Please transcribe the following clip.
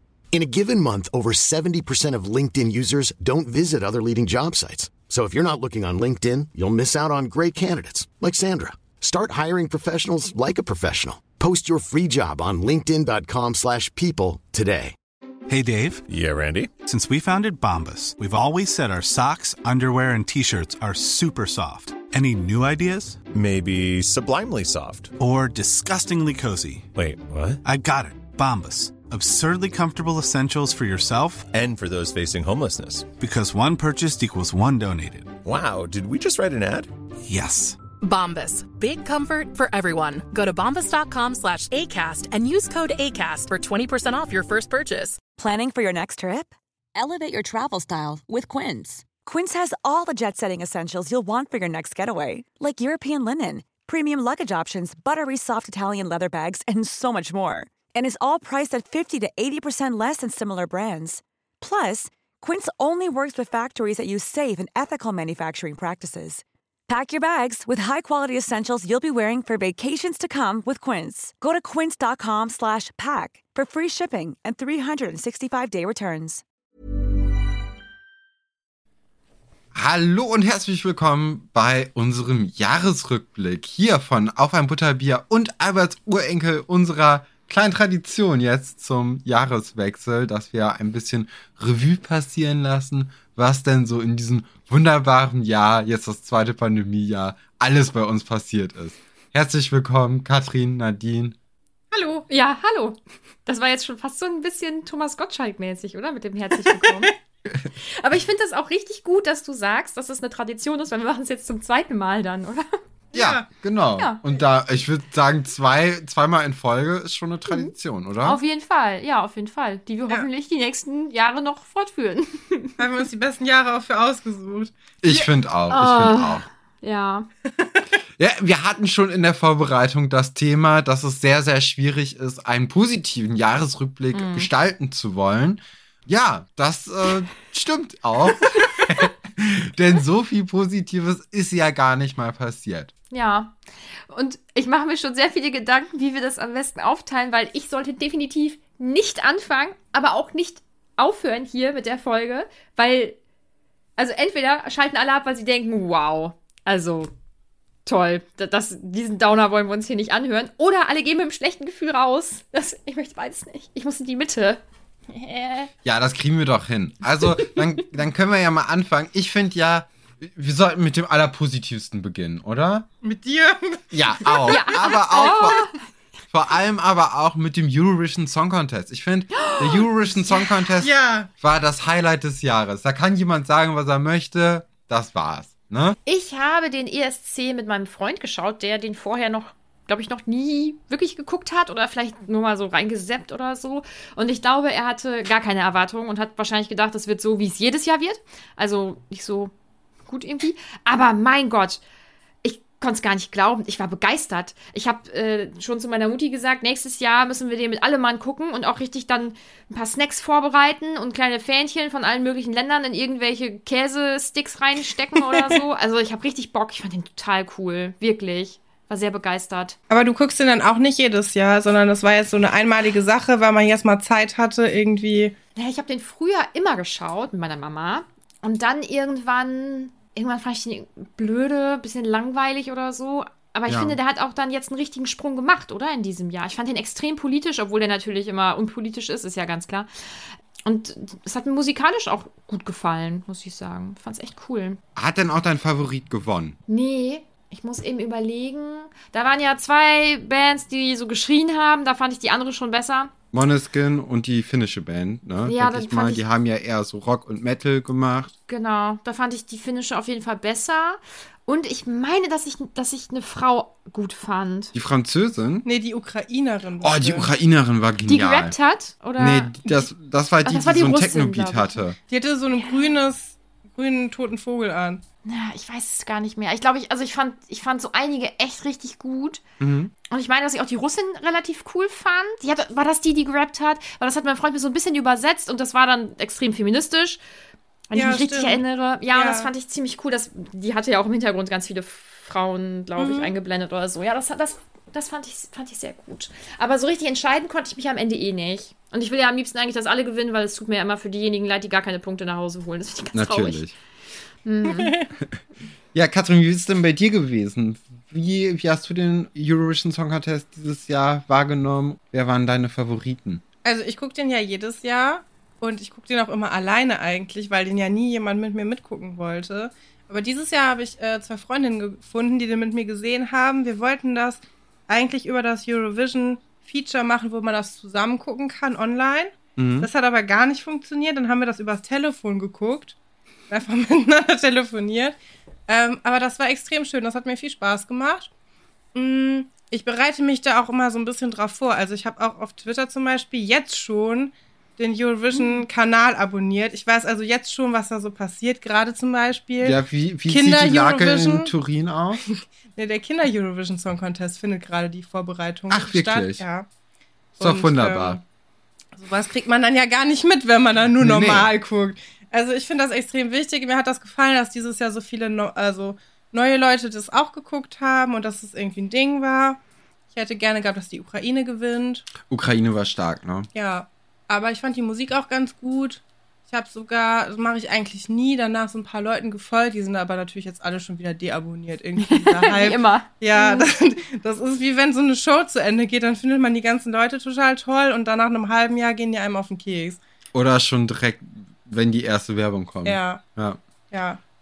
In a given month, over 70% of LinkedIn users don't visit other leading job sites. So if you're not looking on LinkedIn, you'll miss out on great candidates like Sandra. Start hiring professionals like a professional. Post your free job on linkedin.com/people today. Hey Dave, Yeah, Randy. since we founded Bombus, we've always said our socks, underwear and t-shirts are super soft. Any new ideas? Maybe sublimely soft. Or disgustingly cozy? Wait, what? I got it. Bombus. Absurdly comfortable essentials for yourself And for those facing homelessness. because one purchased equals one donated. Wow, did we just write an ad? Yes. Bombas. Big comfort for everyone. Go to bombas.com slash ACAST and use code ACAST for 20% off your first purchase. Planning for your next trip? Elevate your travel style with Quince. Quince has all the jet setting essentials you'll want for your next getaway, like European linen, premium luggage options, buttery soft Italian leather bags, and so much more. And is all priced at 50 to 80% less than similar brands. Plus, Quince only works with factories that use safe and ethical manufacturing practices. Pack your bags with high-quality essentials you'll be wearing for vacations to come with Quince. Go to quince.com slash pack for free shipping and 365-day returns. Hallo und herzlich willkommen bei unserem Jahresrückblick hier von Auf ein Butterbier und Alberts Urenkel unserer kleinen Tradition jetzt zum Jahreswechsel, dass wir ein bisschen Revue passieren lassen, was denn so in diesem wunderbaren Jahr, jetzt das zweite Pandemiejahr, alles bei uns passiert ist. Herzlich willkommen, Katrin, Nadine. Hallo, ja, hallo. Das war jetzt schon fast so ein bisschen Thomas Gottschalk-mäßig, oder? Mit dem herzlich willkommen. Aber ich finde das auch richtig gut, dass du sagst, dass das eine Tradition ist, weil wir machen es jetzt zum zweiten Mal dann, oder? Ja, genau. Ja. Und da, ich würde sagen, zwei, zweimal in Folge ist schon eine Tradition, oder? Auf jeden Fall, ja, auf jeden Fall. Die wir hoffentlich die nächsten Jahre noch fortführen. Haben wir uns die besten Jahre auch für ausgesucht. Ich finde auch, ich finde auch. Ja. Ja, wir hatten schon in der Vorbereitung das Thema, dass es sehr, sehr schwierig ist, einen positiven Jahresrückblick gestalten zu wollen. Ja, das äh, stimmt auch. Denn so viel Positives ist ja gar nicht mal passiert. Ja. Und ich mache mir schon sehr viele Gedanken, wie wir das am besten aufteilen, weil ich sollte definitiv nicht anfangen, aber auch nicht aufhören hier mit der Folge, weil, also entweder schalten alle ab, weil sie denken, wow, also toll, da- das, diesen Downer wollen wir uns hier nicht anhören, oder alle gehen mit einem schlechten Gefühl raus. Das, ich möchte beides nicht. Ich muss in die Mitte. Ja, das kriegen wir doch hin. Also, dann, dann können wir ja mal anfangen. Ich finde ja, wir sollten mit dem Allerpositivsten beginnen, oder? Mit dir. Ja, auch. aber auch vor, vor allem aber auch mit dem Eurovision Song Contest. Ich finde, der Eurovision Song Contest Ja. war das Highlight des Jahres. Da kann jemand sagen, was er möchte. Das war's. Ne? Ich habe den ESC mit meinem Freund geschaut, der den vorher noch, glaube ich, noch nie wirklich geguckt hat oder vielleicht nur mal so reingeseppt oder so. Und ich glaube, er hatte gar keine Erwartungen und hat wahrscheinlich gedacht, es wird so, wie es jedes Jahr wird. Also nicht so gut irgendwie. Aber mein Gott, ich konnte es gar nicht glauben. Ich war begeistert. Ich habe äh, schon zu meiner Mutti gesagt, nächstes Jahr müssen wir den mit allem Mann gucken und auch richtig dann ein paar Snacks vorbereiten und kleine Fähnchen von allen möglichen Ländern in irgendwelche Käsesticks reinstecken oder so. Also ich habe richtig Bock. Ich fand den total cool. Wirklich. War sehr begeistert. Aber du guckst den dann auch nicht jedes Jahr, sondern das war jetzt so eine einmalige Sache, weil man jetzt mal Zeit hatte, irgendwie. Ja, ich habe den früher immer geschaut mit meiner Mama. Und dann irgendwann, irgendwann fand ich den blöde, bisschen langweilig oder so. Aber ich Ja. finde, der hat auch dann jetzt einen richtigen Sprung gemacht, oder? In diesem Jahr. Ich fand den extrem politisch, obwohl der natürlich immer unpolitisch ist, ist ja ganz klar. Und es hat mir musikalisch auch gut gefallen, muss ich sagen. Ich fand's echt cool. Hat denn auch dein Favorit gewonnen? Nee, ich muss eben überlegen. Da waren ja zwei Bands, die so geschrien haben. Da fand ich die andere schon besser. Moneskin und die finnische Band, ne? Ja, Denk dann ich mal, ich- die haben ja eher so Rock und Metal gemacht. Genau, da fand ich die finnische auf jeden Fall besser. Und ich meine, dass ich, dass ich eine Frau gut fand. Die Französin? Nee, die Ukrainerin. Oh, die Ukrainerin war Die genial. gerappt hat? Oder? Nee, das, das war die, das war die, die so ein Techno-Beat hatte. Die hatte so ein grünes, grünen toten Vogel an. Na, ich weiß es gar nicht mehr. Ich glaube, ich, also ich fand, ich fand so einige echt richtig gut. Mhm. Und ich meine, dass ich auch die Russin relativ cool fand. Die hat, war das die, die gerappt hat? Weil das hat mein Freund mir so ein bisschen übersetzt und das war dann extrem feministisch. Wenn Ja, ich mich richtig stimmt. erinnere. Ja, Ja. und das fand ich ziemlich cool. Das, die hatte ja auch im Hintergrund ganz viele Frauen, glaube Mhm. ich, eingeblendet oder so. Ja, das, das, das fand, ich, fand ich sehr gut. Aber so richtig entscheiden konnte ich mich am Ende eh nicht. Und ich will ja am liebsten eigentlich, dass alle gewinnen, weil es tut mir ja immer für diejenigen leid, die gar keine Punkte nach Hause holen. Das finde ich ganz traurig. Natürlich. ja, Katrin, wie ist es denn bei dir gewesen? Wie, wie hast du den Eurovision Song Contest dieses Jahr wahrgenommen? Wer waren deine Favoriten? Also ich gucke den ja jedes Jahr und ich gucke den auch immer alleine eigentlich, weil den ja nie jemand mit mir mitgucken wollte. Aber dieses Jahr habe ich äh, zwei Freundinnen gefunden, die den mit mir gesehen haben. Wir wollten das eigentlich über das Eurovision Feature machen, wo man das zusammen gucken kann online. Mhm. Das hat aber gar nicht funktioniert. Dann haben wir das übers Telefon geguckt. Einfach miteinander telefoniert. Ähm, aber das war extrem schön. Das hat mir viel Spaß gemacht. Mm, Ich bereite mich da auch immer so ein bisschen drauf vor. Also ich habe auch auf Twitter zum Beispiel jetzt schon den Eurovision-Kanal abonniert. Ich weiß also jetzt schon, was da so passiert. Gerade zum Beispiel. Ja, wie, wie Kinder sieht die Lage in Eurovision. Turin aus? Nee, der Kinder-Eurovision Song Contest findet gerade die Vorbereitung Ach, wirklich? statt. Ja. Ist doch Und, wunderbar. Ähm, sowas kriegt man dann ja gar nicht mit, wenn man dann nur Nee, normal guckt. Also ich finde das extrem wichtig. Mir hat das gefallen, dass dieses Jahr so viele no also neue Leute das auch geguckt haben und dass es irgendwie ein Ding war. Ich hätte gerne gehabt, dass die Ukraine gewinnt. Ukraine war stark, ne? Ja, aber ich fand die Musik auch ganz gut. Ich habe sogar, das mache ich eigentlich nie, danach so ein paar Leuten gefolgt. Die sind aber natürlich jetzt alle schon wieder deabonniert. Irgendwie. Wie immer. Ja, das, das ist wie wenn so eine Show zu Ende geht, dann findet man die ganzen Leute total toll und dann nach einem halben Jahr gehen die einem auf den Keks. Oder schon direkt, wenn die erste Werbung kommt. Ja, Ja, ja.